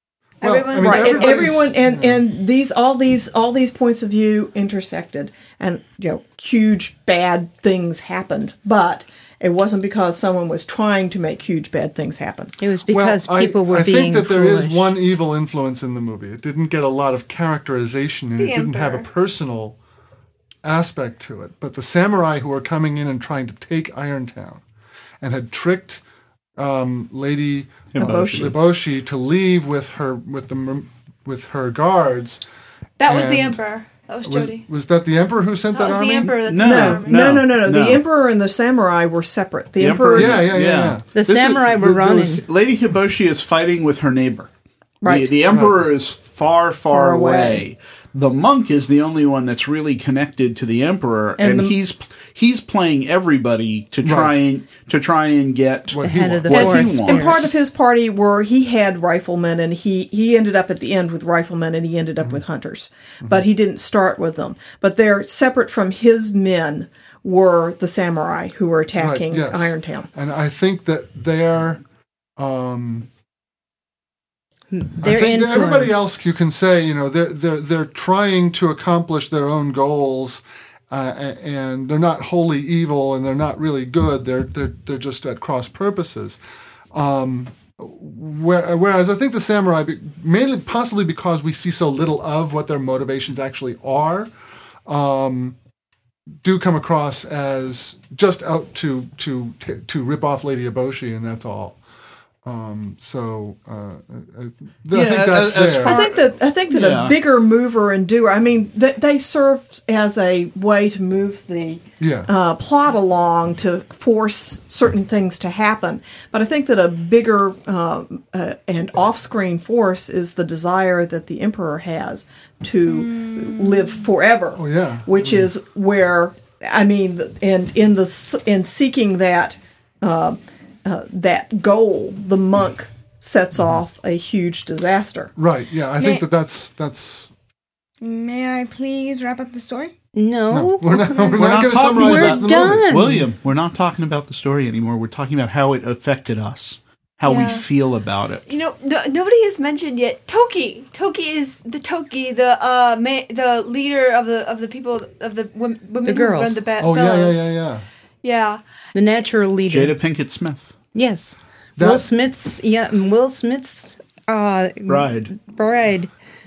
Well, I Everyone's- mean, right, and everybody's- everyone and and these all these all these points of view intersected, and you know huge bad things happened, but it wasn't because someone was trying to make huge bad things happen. It was I- I think that there is one evil influence in the movie. It didn't get a lot of characterization and The it didn't have a Emperor. personal aspect to it. But the samurai who are coming in and trying to take Irontown and had tricked um, Lady Eboshi. Eboshi to leave with her with the mer- with her guards. that was the and- emperor that was Was, Jody was that the emperor who sent That that, was the army? emperor that- No, no, no, no, no, The no. emperor and the samurai were separate. The, The emperor, emperor's- Yeah, yeah, yeah, yeah. The This is- samurai were running. Lady Hiboshi is fighting with her neighbor. Right. The, the emperor is far, far Far away. away. The monk is the only one that's really connected to the emperor, And and, the- he's he's playing everybody to try and to try and get what Head of the forest. And part of his party were he had riflemen, and he he ended up at the end with riflemen, and he ended up with hunters, but he didn't start with them. But they're separate from his men were the samurai who were attacking yes. Iron Town. And I think that their, um, I Their think that everybody influence. else you can say, you know, they're they're they're trying to accomplish their own goals, uh, a- and they're not wholly evil, and they're not really good. They're they're they're just at cross purposes. Um, where, whereas I think the samurai, be- mainly possibly because we see so little of what their motivations actually are, um, do come across as just out to to to rip off Lady Eboshi, and that's all. Um, so uh, I, I- I think that's fair. I think that I think that Yeah. a bigger mover and doer. I mean, th- they serve as a way to move the Yeah. uh, plot along to force certain things to happen. But I think that a bigger uh, uh, and off-screen force is the desire that the emperor has to live forever. Oh yeah, which is where I mean, th- and in the s- in seeking that uh, uh, that goal, the monk sets off a huge disaster. right? Yeah, I think May- that that's that's May I please wrap up the story? No. we're not we're, not, going to talking summarize about that. the movie. done. William, we're not talking about the story anymore. We're talking about how it affected us, how Yeah. we feel about it. You know, no, nobody has mentioned yet Toki. Toki is the Toki, the uh, ma- the leader of the of the people of the wom- women The who girls. run the ba- Oh, yeah, yeah, bellows. yeah, yeah. Yeah. The natural leader. Jada Pinkett Smith. Yes. That- Will Smith's yeah, Will Smith's uh, Bride. bride